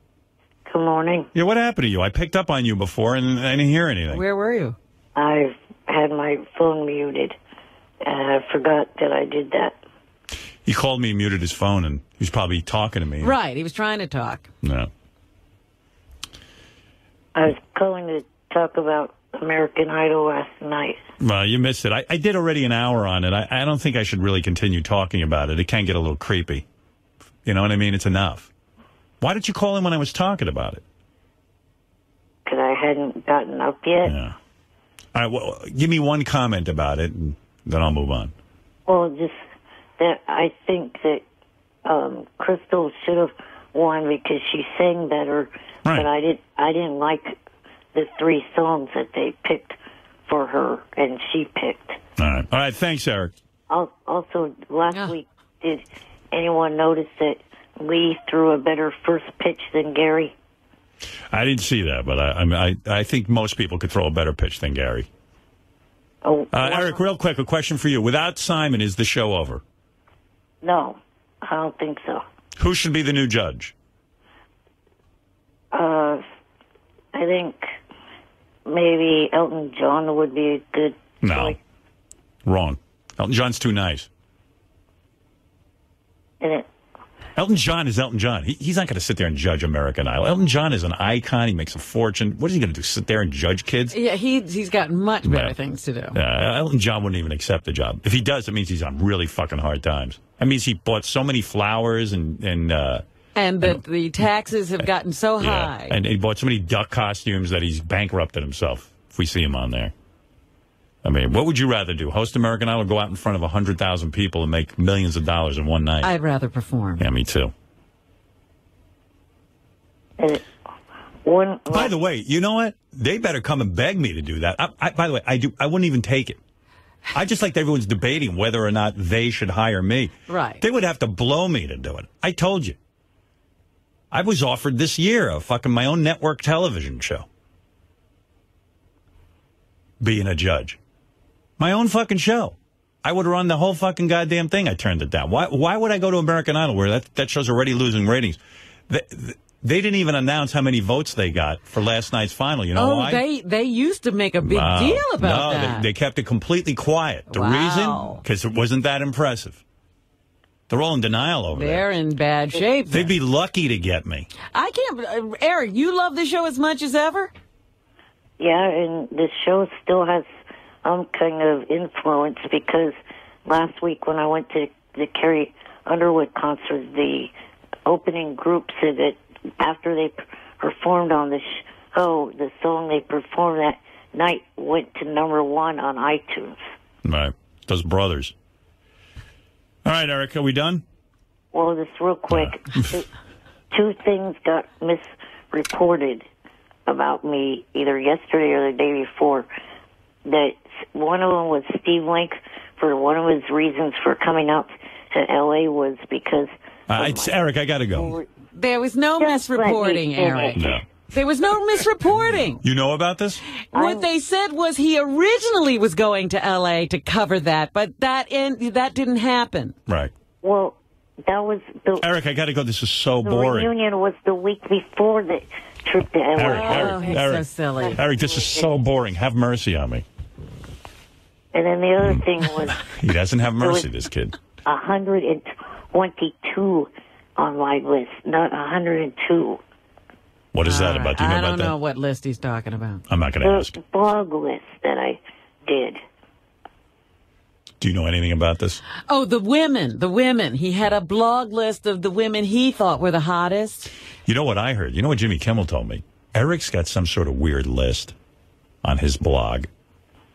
Good morning. Yeah, what happened to you? I picked up on you before and I didn't hear anything. Where were you? I've had my phone muted, and I forgot that I did that. He called me, muted his phone, and he was probably talking to me. Right. He was trying to talk. No. I was calling to talk about American Idol last night. Well, you missed it. I, I did already an hour on it. I, I don't think I should really continue talking about it. It can get a little creepy. You know what I mean? It's enough. Why did you call him when I was talking about it? Because I hadn't gotten up yet. Yeah. All right, well, give me one comment about it, and then I'll move on. Well, just that I think that um, Crystal should have won because she sang better, Right. but I didn't. I didn't like the three songs that they picked for her, and she picked. All right. All right, thanks, Eric. Also, last Yeah. week, did anyone notice that Lee threw a better first pitch than Gary? I didn't see that, but I, I, mean, I, I think most people could throw a better pitch than Gary. Oh, Uh, Eric, real quick, a question for you. Without Simon, is the show over? no, I don't think so. Who should be the new judge? Uh, I think maybe Elton John would be a good No. choice. Wrong. Elton John's too nice. And it, Elton John is Elton John. He, he's not going to sit there and judge American Idol. Elton John is an icon. He makes a fortune. What is he going to do? Sit there and judge kids? Yeah, he, he's got much better Yeah. things to do. Uh, Elton John wouldn't even accept the job. If he does, it means he's on really fucking hard times. That means he bought so many flowers and and uh, And that the taxes have gotten so yeah, high. and he bought so many duck costumes that he's bankrupted himself. If we see him on there, I mean, what would you rather do? Host American Idol, or go out in front of hundred thousand people and make millions of dollars in one night? I'd rather perform. yeah, me too. and it. By the way, you know what? They better come and beg me to do that. I, I, by the way, I do. I wouldn't even take it. I just like that everyone's debating whether or not they should hire me. Right. They would have to blow me to do it. I told you. I was offered this year a fucking my own network television show. Being a judge. My own fucking show. I would run the whole fucking goddamn thing. I turned it down. Why, why would I go to American Idol where that, that show's already losing ratings? They, they didn't even announce how many votes they got for last night's final. You know oh, why? they they used to make a big Wow. deal about no, that. They, they kept it completely quiet. The Wow. reason? Because it wasn't that impressive. They're all in denial over They're there. in bad shape. They'd be lucky to get me. I can't. Uh, Eric, you love the show as much as ever. Yeah, and the show still has some kind of influence because last week when I went to the Carrie Underwood concert, the opening group said that after they performed on the show, oh, the song they performed that night went to number one on iTunes. Right. Those brothers. All right, Eric, are we done? Well, just real quick, two- two things got misreported about me either yesterday or the day before. That one of them was Steve Link for one of his reasons for coming out to L.A. was because Uh, it's, Eric, I got to go. There was no Just misreporting, Eric. No. There was no misreporting. You know about this? What they said was he originally was going to L.A. to cover that, but that in, that didn't happen. Right. well, that was the, Eric, I got to go. This is so the boring. The reunion was the week before the trip to L.A. Eric, Eric, oh, he's Eric. so silly. Eric, this is so boring. Have mercy on me. And then the other thing was He doesn't have mercy, this kid. 122 on my list, not 102. What is that uh, about? Do you know I don't that? know what list he's talking about. I'm not going to ask. The blog list that I did. Do you know anything about this? Oh, the women, the women. He had a blog list of the women he thought were the hottest. You know what I heard? You know what Jimmy Kimmel told me? Eric's got some sort of weird list on his blog